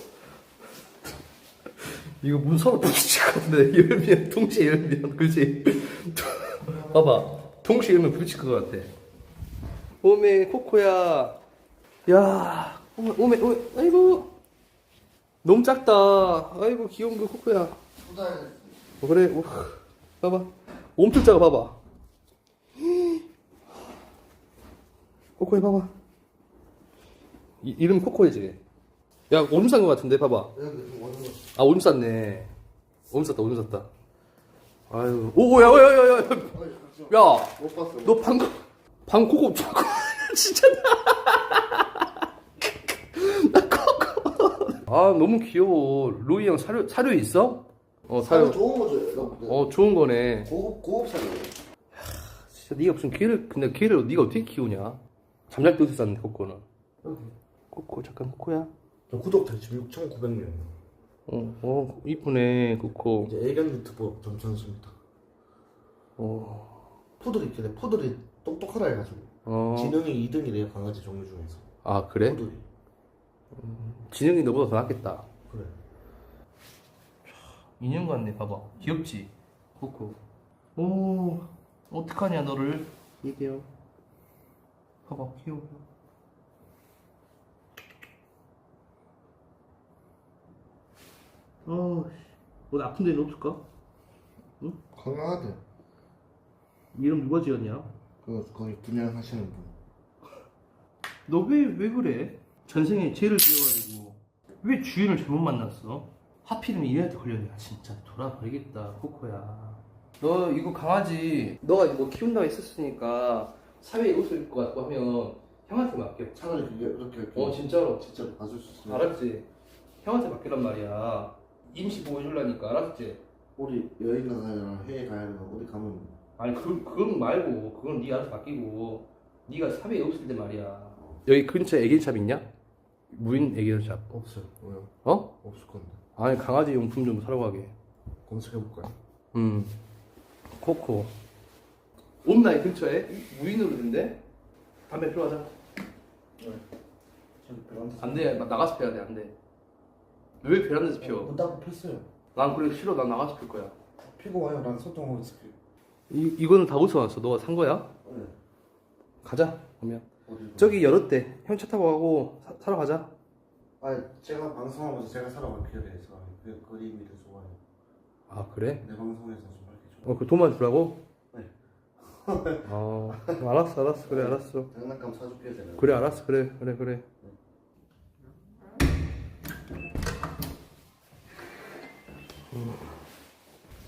이거 문 서로 같은데? 열면 동시에 열면 그지? 봐봐. 동시에 열면 부딪힐 것 같아. 오메 코코야. 야 오메 오메 아이고. 너무 작다. 아이고 귀여운 그 코코야. 어, 그래. 우, 봐봐. 엄청 작아 봐봐. 코코야 봐봐 이, 이름 코코이지 야 오줌 싼것 같은데 봐봐. 아 오줌 쌌네. 오줌 쌌다 오줌 쌌다. 아유 오야야야야야. 야, 못 봤어. 너 방금 방금 코코 코코 진짜 나. 코코. 아 너무 귀여워. 루이 형 사료 사료 있어? 어 사료. 사료 좋은 거죠. 어 좋은 거네. 고급 고급 사료. 진짜 네가 무슨 개를 근데 개를 네가 어떻게 키우냐? 잠잘 때 어디서 쌌는데 코코는. 코코 잠깐 코코야 저 구독자 지금 6,900명. 어, 어 이쁘네 코코 이제 애견 유튜버 점천수입니다. 어, 푸들이 있길래 푸들이 똑똑하라 해가지고 어. 지능이 2등이래요 강아지 종류 중에서. 아 그래? 푸들이. 지능이 너보다 더 낫겠다 그래. 인형 같네 봐봐 귀엽지? 코코 오 어떡하냐 너를 얘기해요 봐봐 귀여워 어 어디 아픈 데는 없을까? 건강하대. 이름 누가 지었냐? 그 거기 분양하시는 분. 너 왜 왜 그래? 전생에 죄를 지어가지고 왜 주인을 잘못 만났어? 하필이면 얘한테 걸렸냐 진짜 돌아버리겠다 코코야 너 이거 강아지 너가 뭐 키운다고 했었으니까 사회에 옷을 입고 갖고 하면 형한테 맡겨 차라리 그게 이렇게 이렇게 어 진짜로 진짜 봐줄 수 있으면. 알았지? 형한테 맡기란 말이야 임시 보호해주려니까 알았지? 우리 여행 가야 해외 가야 되나 어디 가면 아니 그, 그건 말고 그건 네 알아서 맡기고 네가 사회에 없을 때 말이야 여기 근처에 애견샵 있냐? 무인 애견샵 없어요. 왜요? 어? 없을 건데. 아니 강아지 용품 좀 사러 가게. 검색해 볼까요? 음. 코코. 이 근처에? 무인으로 된대? 담배 필요하자. 저기 베란다. 안 돼. 나 나가서 피워야 돼. 안 돼. 왜 베란다에서 피워? 문 닫고 폈어요. 난 그래 싫어. 난 나가서 필 거야. 피고 와요. 난 소통하고 있을게. 이 이거는 다 왔어? 너가 산 거야? 네. 가자. 그러면 어디? 저기 열었대. 형 차 타고 가고 사, 사러 가자. 아 제가 방송하면서 제가 살아갈게요 돼서 그 그림이 더 좋아요. 아 그래? 내 방송에서 좀 밝혀줘. 어그 돈만 주라고? 네. 어 알았어 알았어 그래 알았어. 장난감 사줄게요 제가. 그래 알았어 그래 그래 그래